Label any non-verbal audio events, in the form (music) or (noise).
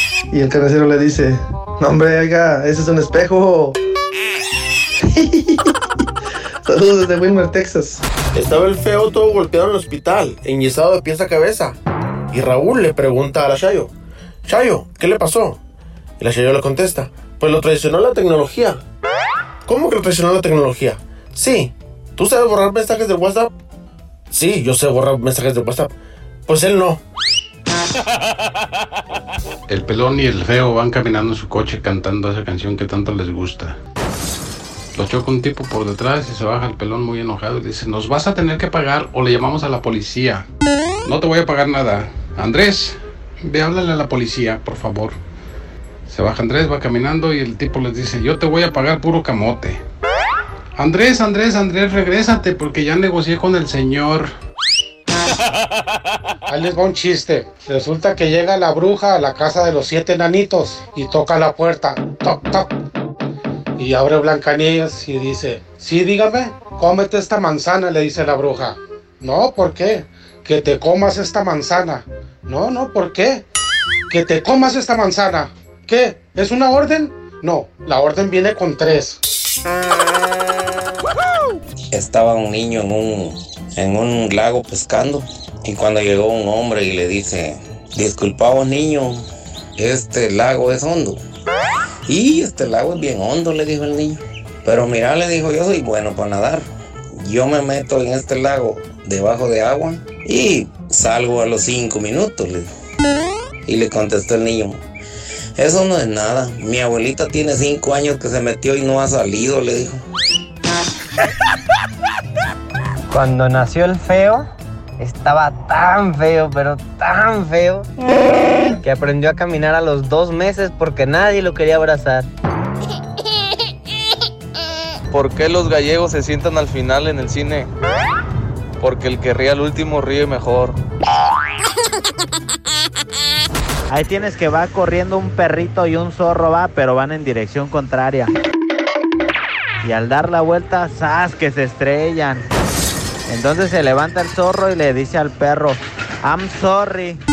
Y el carnicero le dice, no hombre, oiga, ese es un espejo. (laughs) Saludos desde Wilmer, Texas. Estaba el feo todo golpeado en el hospital, enyesado de pies a cabeza. Y Raúl le pregunta a la Chayo, Chayo, ¿qué le pasó? Y la Chayo le contesta, pues lo traicionó la tecnología. ¿Cómo que lo traicionó la tecnología? Sí, ¿tú sabes borrar mensajes de WhatsApp? Sí, yo sé borrar mensajes de WhatsApp. Pues él no. El pelón y el feo van caminando en su coche cantando esa canción que tanto les gusta. Lo choca un tipo por detrás y se baja el pelón muy enojado y le dice, nos vas a tener que pagar o le llamamos a la policía. No te voy a pagar nada. Andrés, ve, háblale a la policía, por favor. Se baja Andrés, va caminando y el tipo les dice, yo te voy a pagar puro camote. Andrés, Andrés, Andrés, regrésate porque ya negocié con el señor. Ahí les va un chiste. Resulta que llega la bruja a la casa de los siete nanitos y toca la puerta. Toc, toc. Y abre Blancanieves y dice: Sí, dígame, cómete esta manzana, le dice la bruja. No, ¿por qué? Que te comas esta manzana. No, no, ¿por qué? Que te comas esta manzana. ¿Qué? ¿Es una orden? No, la orden viene con tres. Estaba un niño en un, en un lago pescando y cuando llegó un hombre y le dice, disculpaos niño, este lago es hondo. Y este lago es bien hondo, le dijo el niño. Pero mira, le dijo, yo soy bueno para nadar. Yo me meto en este lago debajo de agua y salgo a los cinco minutos. le dijo. Y le contestó el niño, eso no es nada. Mi abuelita tiene cinco años que se metió y no ha salido, le dijo. Cuando nació el feo, estaba tan feo, pero tan feo, que aprendió a caminar a los dos meses porque nadie lo quería abrazar. ¿Por qué los gallegos se sientan al final en el cine? Porque el que ríe al último ríe mejor. (laughs) Ahí tienes que va corriendo un perrito y un zorro va, pero van en dirección contraria. Y al dar la vuelta, ¡zas! que se estrellan. Entonces se levanta el zorro y le dice al perro, I'm sorry.